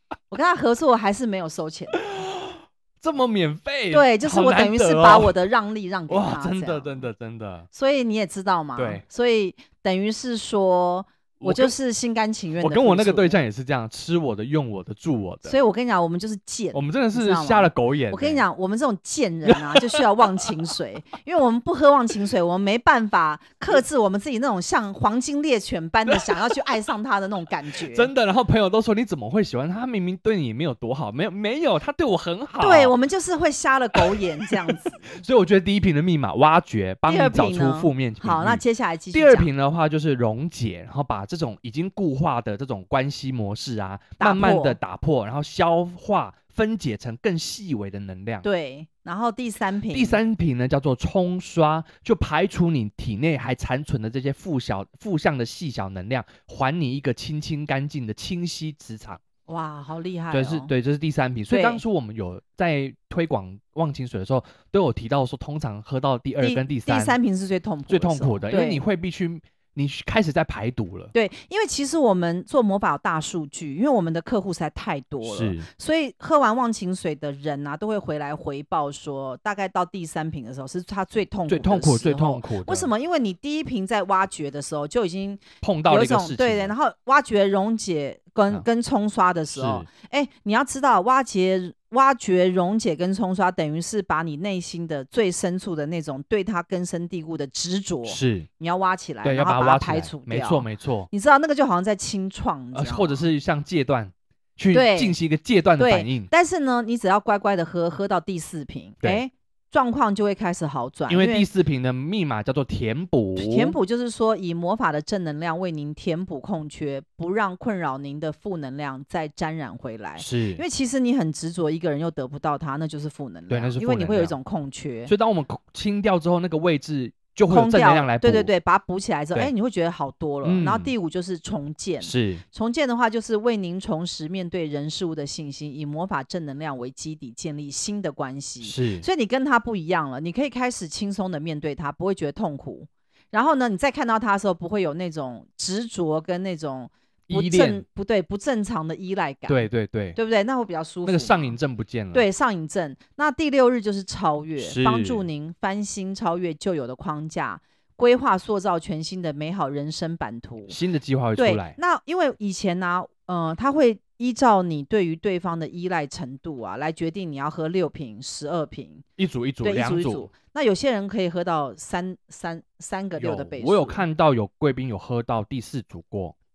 我跟他合作还是没有收钱，这么免费，对，就是哎好我难等于得是哦把我的让利让给他哇，，真这的样真的真的所以你也知道嘛，对所以等于是说，我就跟是心甘情愿。我跟我那个对，象也是这样，吃我的、用我的、住我的，所以我跟你讲，我们就是贱我。们真的知是道吗瞎了狗哦眼欸。我跟你讲，我们这种贱人啊，就需要忘情水，因为我们不喝忘情水，我们没办法克制我们自己那种像黄金猎犬般的想要去爱上他的那种感觉。 真的，然后朋友都说你怎么会喜欢他？他明明对你没有多好，没有没有，他对我很好。对，我们就是会瞎了狗眼这样 子。所以我觉得第一瓶的密码挖掘，帮你第二找瓶出呢负面情绪。好，那接下来继续嗯第二讲瓶的话就是溶解，然后把这种已经固化的这种关系模式啊，打慢慢破的打破，然后消化分解成更细微的能量。对，然后第三瓶，第三瓶呢叫做冲刷，就排除你体内还残存的这些负小负向的细小能量，还你一个清清干净的清晰磁场。哇，好厉害、哦！对，是，对，这是第三瓶。所以对当初我们有在推广忘情水的时候，都有提到说，通常喝到第二第跟第第三三瓶是最痛苦的时最候，痛苦的，因为对你会必须你去开始在排毒了。对，因为其实我们做魔法有大数据，因为我们的客户实在太多了，是，所以喝完忘情水的人啊，都会回来回报说，大概到第三瓶的时候是他最痛苦最痛苦、最苦。痛苦的。为什么？因为你第一瓶在挖掘的时候就已经碰到有了一一个种事情？对对，然后挖掘、溶解跟、嗯跟冲刷的时候，是哎，你要知道，挖掘、挖掘、溶解跟冲刷，等于是把你内心的最深处的那种对它根深蒂固的执着，是，你要挖起来，对，然要后它把挖起排来除掉。没错，没错。你知道那个就好像在清创，你知呃，道吗或者是像戒断，去对进行一个戒断的反对应，，但是呢，你只要乖乖的喝，喝到第四瓶，对哎，状况就会开始好转，因因为第。四瓶的密码叫做填补，填补就是说，以魔法的正能量为您填补空缺，不让困扰您的负能量再沾染回来。是因。为其实你很执着一个人又得不到他，那就是负能量，对那是因为负你能会有一量种空缺，所以当我们空清掉之后，那个位置就会有空正掉能量来补。对对，对，把它补起来之后，对哎，你会觉得好多了。然后嗯第五就是重建，是重建的话就是为您重拾面对人事物的信心，以魔法正能量为基底建立新的关系。是。所以你跟他不一样了，你可以开始轻松的面对他，不会觉得痛苦。然后呢，你再看到他的时候，不会有那种执着跟那种不依正恋，不对不正常的依赖感，对对对，对不对？那会比较舒服嘛。那个上瘾症不见了。对上瘾症。那第六日就是超越，是帮助您翻新超越旧有的框架，规划塑造全新的美好人生版图。新的计划会出对来，。那因为以前呢、呃，他会依照你对于对方的依赖程度啊，来决定你要喝六瓶、十二瓶，一组一组，对，一组两一组。那有些人可以喝到三三三个六的有倍，数，我有看到有贵宾有喝到第四组过，